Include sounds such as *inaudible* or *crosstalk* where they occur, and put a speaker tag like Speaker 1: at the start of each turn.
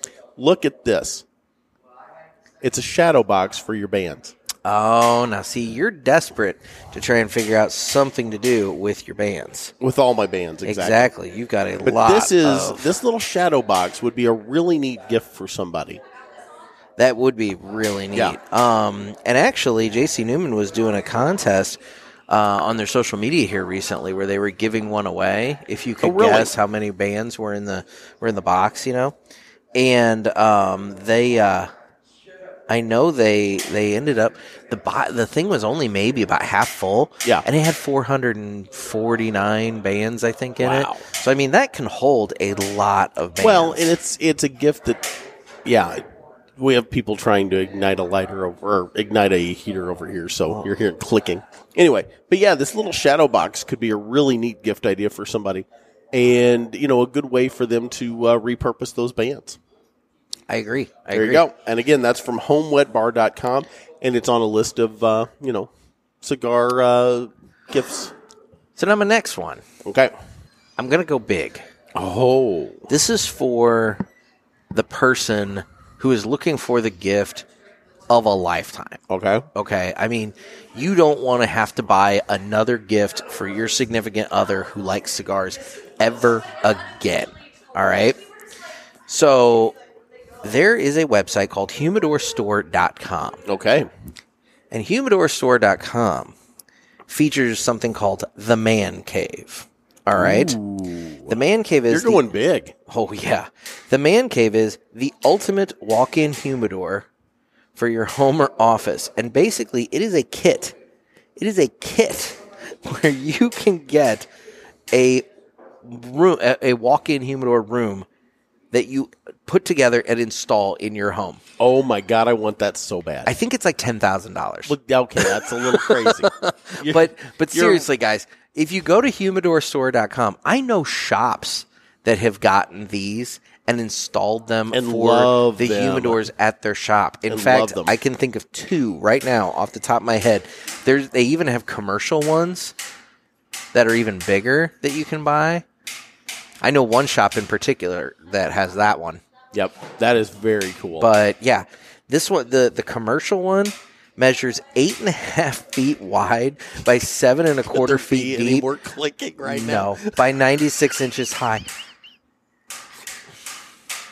Speaker 1: Look at this. It's a shadow box for your bands.
Speaker 2: Oh, now see, you're desperate to try and figure out something to do with your bands.
Speaker 1: With all my bands, exactly.
Speaker 2: Exactly. You've got a
Speaker 1: But
Speaker 2: lot.
Speaker 1: this is
Speaker 2: of-
Speaker 1: this little shadow box would be a really neat gift for somebody.
Speaker 2: that would be really neat.
Speaker 1: Yeah.
Speaker 2: Um, and actually, J.C. Newman was doing a contest uh, on their social media here recently where they were giving one away. If you could
Speaker 1: Oh, really?
Speaker 2: guess how many bands were in the were in the box, you know, and um, they. Uh, I know they they ended up the bo- the thing was only maybe about half full.
Speaker 1: Yeah.
Speaker 2: and it had 449 bands I think in
Speaker 1: Wow.
Speaker 2: it. So I mean that can hold a lot of bands.
Speaker 1: Well, and it's it's a gift that, yeah, we have people trying to ignite a lighter over, or ignite a heater over here,
Speaker 2: Oh.
Speaker 1: so you're hearing clicking. Anyway, but yeah, this little shadow box could be a really neat gift idea for somebody, and you know, a good way for them to uh, repurpose those bands.
Speaker 2: I agree. I
Speaker 1: There
Speaker 2: agree.
Speaker 1: you go. And again, that's from homewetbar.com, and it's on a list of uh, you know cigar uh, gifts.
Speaker 2: So now my next one,
Speaker 1: Okay.
Speaker 2: I'm gonna go big.
Speaker 1: Oh,
Speaker 2: This is for the person who is looking for the gift of a lifetime.
Speaker 1: okay.
Speaker 2: Okay. I mean, you don't want to have to buy another gift for your significant other who likes cigars ever again. All right. So there is a website called humidorstore.com.
Speaker 1: Okay.
Speaker 2: And humidorstore.com features something called the man cave. All right. The man cave is
Speaker 1: You're
Speaker 2: the-
Speaker 1: going big.
Speaker 2: Oh yeah. The man cave is the ultimate walk-in humidor for your home or office. And basically it is a kit. It is a kit *laughs* where you can get a room a, a walk-in humidor room that you put together and install in your home.
Speaker 1: Oh my god, I want that so bad. *laughs*
Speaker 2: I think it's like $10,000.
Speaker 1: Look, okay, that's a little crazy. *laughs* You're-
Speaker 2: but but
Speaker 1: you're-
Speaker 2: seriously, guys, if you go to humidorstore.com, I know shops that have gotten these and installed them
Speaker 1: And
Speaker 2: for
Speaker 1: love
Speaker 2: the
Speaker 1: them.
Speaker 2: humidors at their shop. In
Speaker 1: And love
Speaker 2: fact,
Speaker 1: them.
Speaker 2: I can think of two right now off the top of my head. There's they even have commercial ones that are even bigger that you can buy. I know one shop in particular that has that one.
Speaker 1: yep, that is very cool.
Speaker 2: But yeah, this one, the, the commercial one, measures eight and a half feet wide by seven and a quarter
Speaker 1: There'd
Speaker 2: feet
Speaker 1: be any
Speaker 2: deep.
Speaker 1: more clicking right now.
Speaker 2: no, by 96 inches high.